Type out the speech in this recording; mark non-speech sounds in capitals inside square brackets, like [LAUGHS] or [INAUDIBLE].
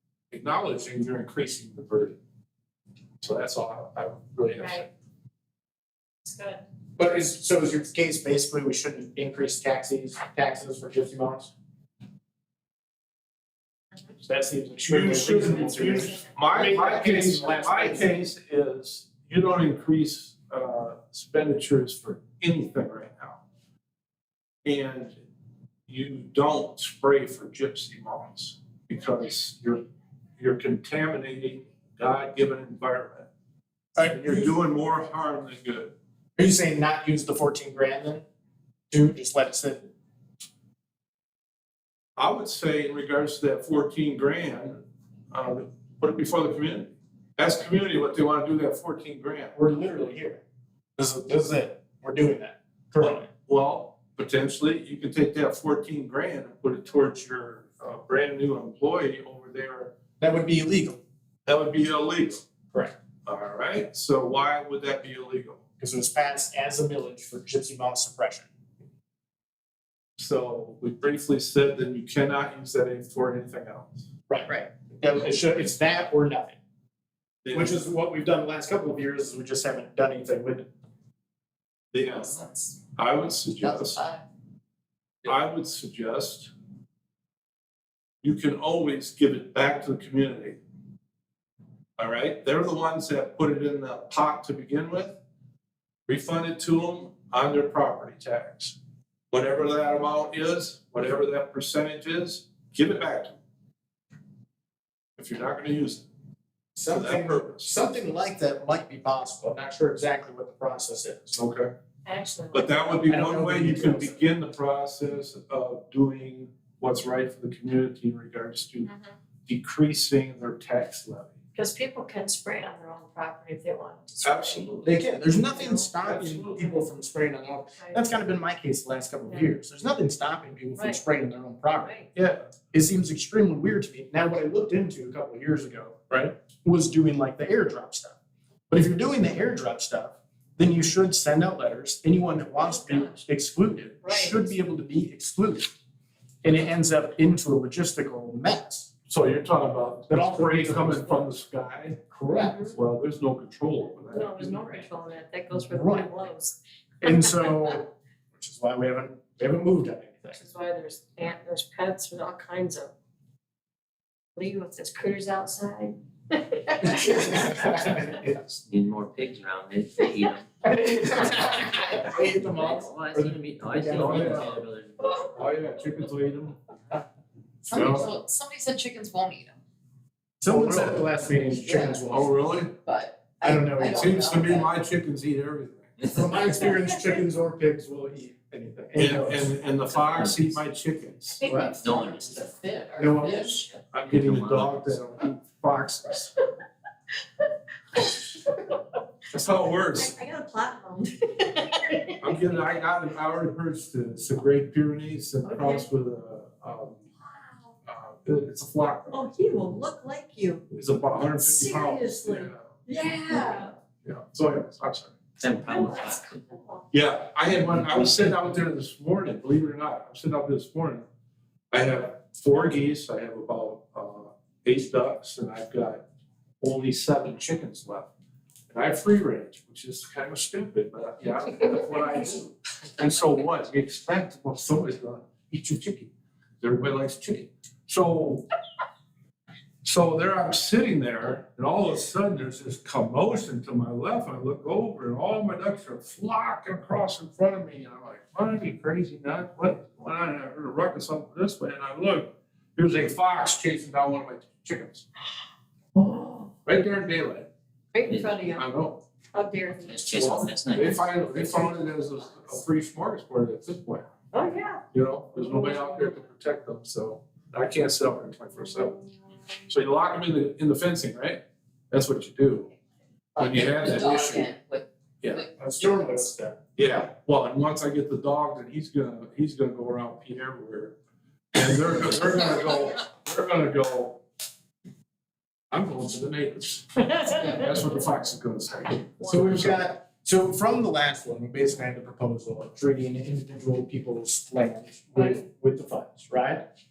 acknowledging you're increasing the burden. So that's all I I really have. to say. Right. It's good. But is, so is your case basically we shouldn't increase taxes, taxes for gypsy moms? So that seems extremely You shouldn't, reasonable to me. you My, my case, my Last case. case is you don't increase uh, expenditures for anything right now. And you don't spray for gypsy moths because you're, you're contaminating God-given environment. Alright, And you're doing more harm than good. Are you saying not use the fourteen grand then? Do, just let it sit? I would say in regards to that fourteen grand, uh, put it before the community. Ask the community what they want to do with that fourteen grand. We're literally here. This is, this is it. We're doing that currently. Well, potentially, you can take that fourteen grand and put it towards your uh brand new employee over there. That would be illegal That would be illegal. Correct. All right, so why would that be illegal? because it was passed as a millage for gypsy mom suppression. So we briefly said that you cannot use that aid for anything else. Right. Right. It should, it's that or nothing. The- Which is what we've done the last couple of years, is we just haven't done anything with it. The, uh, I would suggest, I would suggest you can always give it back to the community. All right, they're the ones that put it in the pot to begin with. Refund it to them on their property tax. Whatever that amount is, whatever that percentage is, give it back to them. If you're not gonna use it for that Something, purpose. something like that might be possible. I'm not sure exactly what the process is. Okay. Actually. But that would be I don't know one way the you can details. begin the process of doing what's right for the community in regards to decreasing their tax levy. Because Mm-hmm. people can spray on their own property if they want to. Absolutely. They can, there's nothing stopping Absolutely. people from spraying on their own. Right. That's kind of been my case the last couple of Yeah. years. There's nothing stopping people from Right. spraying on their own property. Right. Yeah, It seems extremely weird to me. Now, what I looked into a couple of years ago, right, was doing like the airdrop stuff. But if you're doing the airdrop stuff, then you should send out letters. Anyone that wants to be excluded Right. should be able to be excluded. And it ends up into a logistical mess. so you're talking about But all spray three of coming those- from the sky? Correct. Well, there's no control over that. No, Mm-hmm. there's no control in that. That goes where the Right. wind blows, And so, which is why we haven't, we haven't moved on which [LAUGHS] anything. is why there's ant, there's pets with all kinds of. Leave with this critters outside. [LAUGHS] Yes. Need more pigs around it to eat 'em. They hit them all. Well, I seen 'em eat- oh, I seen 'em eat each other, brother. Oh, yeah, chickens will eat them. [LAUGHS] Somebody Yeah. told, somebody said chickens won't eat them, Someone said at the last meeting, chickens will. Oh, really? but I don't know. I It don't Seems to know [LAUGHS] me that. my chickens eat everything. From my experience, chickens or pigs will eat anything. And, and, and the fox eat my chickens. What? No one It's the fit No or one- fish. I'm getting a dog that'll eat foxes. That's how it works. I, I got a platinum. I'm getting, I got an hour herds to, it's the Great Pyrenees and cross with a, um, uh, it's a flock. Oh, he will look like you. It's about hundred and fifty pounds. Seriously? Yeah. Yeah. Yeah, so anyways, I'm sorry. Them probably That's not. cool. Yeah, I had one, I was sitting out there this morning, believe it or not, I'm sitting out there this morning. I have four geese, I have about uh eight ducks, and I've got only seven chickens left. And I free range, which is kind of stupid, but yeah, that's what I do. And so what, you expect, well, somebody's gonna eat your chicken, everybody likes chicken. So, so there I'm sitting there, and all of a sudden, there's this commotion to my left, I look over, and all my ducks are flocking across in front of me, and I'm like, what, you crazy nut, what, what, I heard a ruckus up this way, and I look, there's a fox chasing down one of my chickens, right there in daylight, Right in front of you, I know. how dare you. Let's chase one last night. They find, they found it as a a free smorgasbord at this point. Oh, yeah. You know, there's nobody out there to protect them, so I can't sit out here twenty-four seven. So you lock them in the, in the fencing, right? That's what you do. When you have The that dog issue. in with- Yeah. with That's normally what's done. Yeah, well, and once I get the dog, then he's gonna, he's gonna go around pee everywhere. And they're, go- they're gonna go, they're gonna go, I'm going to the neighbors. That's what the fox is gonna say. [LAUGHS] So we've got, so from the last one, we basically had the proposal of treating individual people's land with, with the funds, right?